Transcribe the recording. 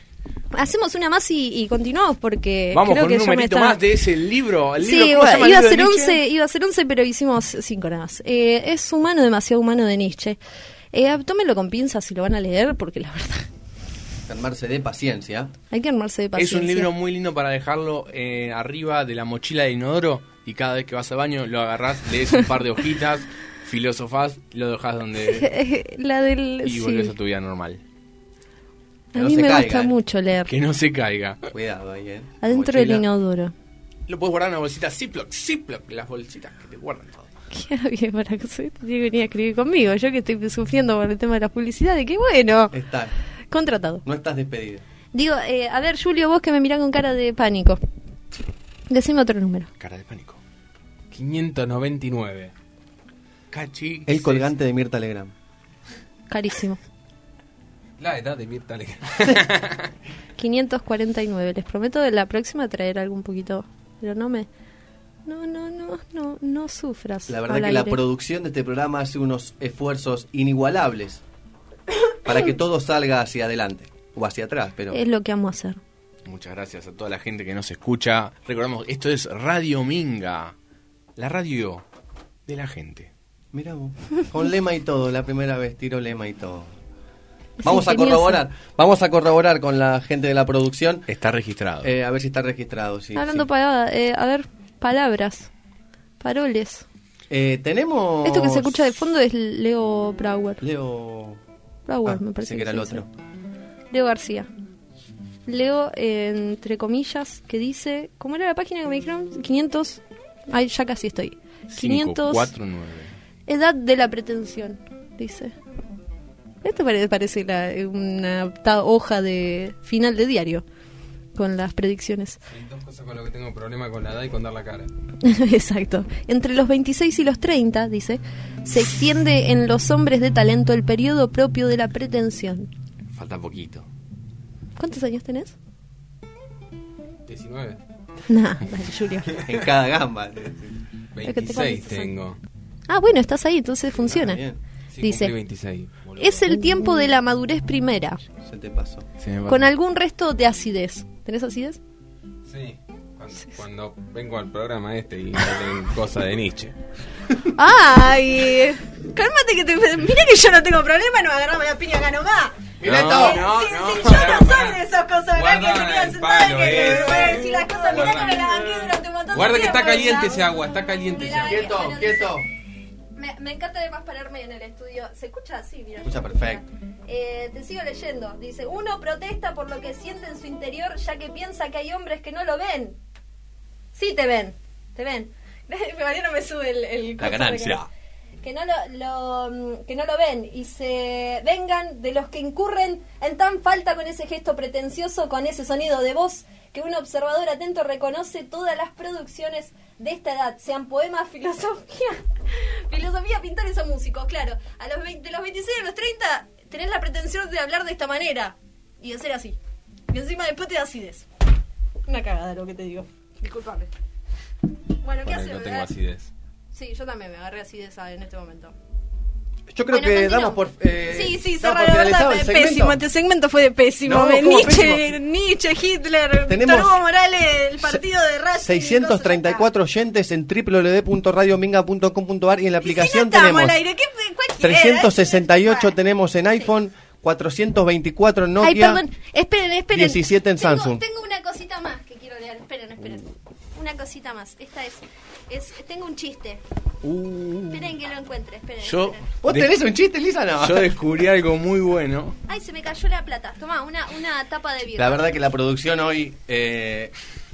Hacemos una más y, y continuamos porque Vamos Eh, creo con que un ya me numerito está- más de ese libro. El Sí, libro ¿cómo se llama iba, el iba a libro ser de Nietzsche? 11, iba a ser 11, pero hicimos 5 nada más. Eh, es humano, demasiado humano de Nietzsche. Eh, tómenlo con pinzas si lo van a leer, porque la verdad, Armarse de paciencia. hay que armarse de Es paciencia. un libro muy lindo para dejarlo eh, arriba de la mochila de inodoro y cada vez que vas al baño lo agarrás, lees un par de hojitas, filosofás, lo dejás donde... La del... y sí. volvés a tu vida normal. A Que no mí se me caiga, gusta eh. mucho leer. Que no se caiga. Cuidado ahí, ¿eh? Adentro del Mochila. inodoro. Lo puedes guardar en una bolsita Ziploc, Ziploc, las bolsitas que te guardan todo. Qué bien para que se- tiene que venir a escribir conmigo. Yo que estoy sufriendo por el tema de las publicidades. Qué bueno. Eh. Está, Contratado. no estás despedido. Digo, eh, a ver, Julio, vos que me mirás con cara de pánico. Decime otro número. Cara de pánico. 599. Cachi. El colgante de Mirta Legrand. Carísimo. La edad de Mirta Legrand. 549. Les prometo de la próxima traer algo un poquito. Pero no me. No, no, no, no, no sufras. La verdad al que la aire. producción de este programa hace unos esfuerzos inigualables para que todo salga hacia adelante o hacia atrás, pero Es lo que amo hacer. Muchas gracias a toda la gente que nos escucha. Recordamos, esto es Radio Minga. La radio de la gente. mirá vos, con lema y todo, la primera vez tiro lema y todo. Vamos a ingenioso. corroborar. Vamos a corroborar con la gente de la producción. Está registrado. eh, a ver si está registrado. sí, Hablando sí. parada, eh, a ver, palabras, paroles. Eh, tenemos. Esto que se escucha de fondo es Leo Brauer. Leo. Brauer, Ah, me parece. pensé que era se el dice. otro. Leo García. Leo, eh, entre comillas, que dice. ¿Cómo era la página que me dijeron? 500. Ay, ya casi estoy. 500. 549. Edad de la pretensión, dice. Esto pare- parece la- una ta- hoja de final de diario con las predicciones. Hay dos cosas con las que tengo problema con la edad y con dar la cara. Exacto. Entre los 26 y los 30, dice, se extiende en los hombres de talento el periodo propio de la pretensión. Falta poquito. ¿Cuántos años tenés? 19. Nah, dale, Julio. En cada gamba. 26 tengo. Ah, bueno, estás ahí, entonces funciona. Ah, bien. Sí, Dice. cumplí 26. boludo. Es el tiempo de la madurez primera, Se te pasó. Se me va. con algún resto de acidez. ¿Tenés acidez? Sí. Cuando, cuando vengo al programa este y salen cosas de Nietzsche. ¡Ay! Cálmate que te... Mira que yo no tengo problema, no agarrame la piña acá nomás. Mirá No, todo. no, no, si, no, si yo pará, no soy pará. de esas cosas, ¿verdad? Que se quedan sentadas Guardá el que palo que ese. voy a decir las cosas, mirá que Guardá. me la banqué durante un montón de Guarda que tiempo, está caliente ¿sabes? ese agua, está caliente ese Mirá, agua. Quieto, bueno, quieto. Me, me encanta además pararme en el estudio. Se escucha así, mira. Escucha perfecto. Eh, te sigo leyendo. Dice, uno protesta por lo que siente en su interior ya que piensa que hay hombres que no lo ven. Sí, te ven. Te ven. Mariano me sube el... el La coso ganancia. porque- Que no, lo, lo, mm, que no lo ven y se vengan de los que incurren en tan falta con ese gesto pretencioso, con ese sonido de voz que un observador atento reconoce todas las producciones de esta edad, sean poemas, filosofía, filosofía, pintores o músicos, claro. A los 20, de los 26 a los 30 tenés la pretensión de hablar de esta manera y de ser así. Y encima después te da acidez. Una cagada lo que te digo. Disculpame. Bueno, ¿qué Bueno, hace? no tengo verdad? acidez. Sí, yo también me agarré así de esa en este momento. Yo creo Bueno, que continúa. damos por. eh, sí, sí, cerra damos por la finalizado verdad. el eh, segmento. Pésimo, este segmento fue de pésimo. No, de ¿cómo Nietzsche, pésimo? Nietzsche, Hitler, Tenemos Víctor Hugo Morales, el partido de Racing. cosas 634 oyentes en www.radiominga.com.ar y en acá. Y si no la aplicación estamos tenemos al aire, ¿qué- cualquiera, ¿eh? 368 tenemos en iPhone, 424 en Nokia. Ay, perdón, esperen, esperen. 17 en Tengo- Samsung. Tengo una cosita más que quiero leer. Esperen, esperen. Una cosita más. Esta es. es tengo un chiste. Uh. Esperen que lo encuentre. Esperen. Yo, esperen. ¿Vos de- tenés un chiste, Lisa? No. yo descubrí algo muy bueno. Ay, se me cayó la plata. Tomá, una, una tapa de birra. La verdad que la producción hoy eh,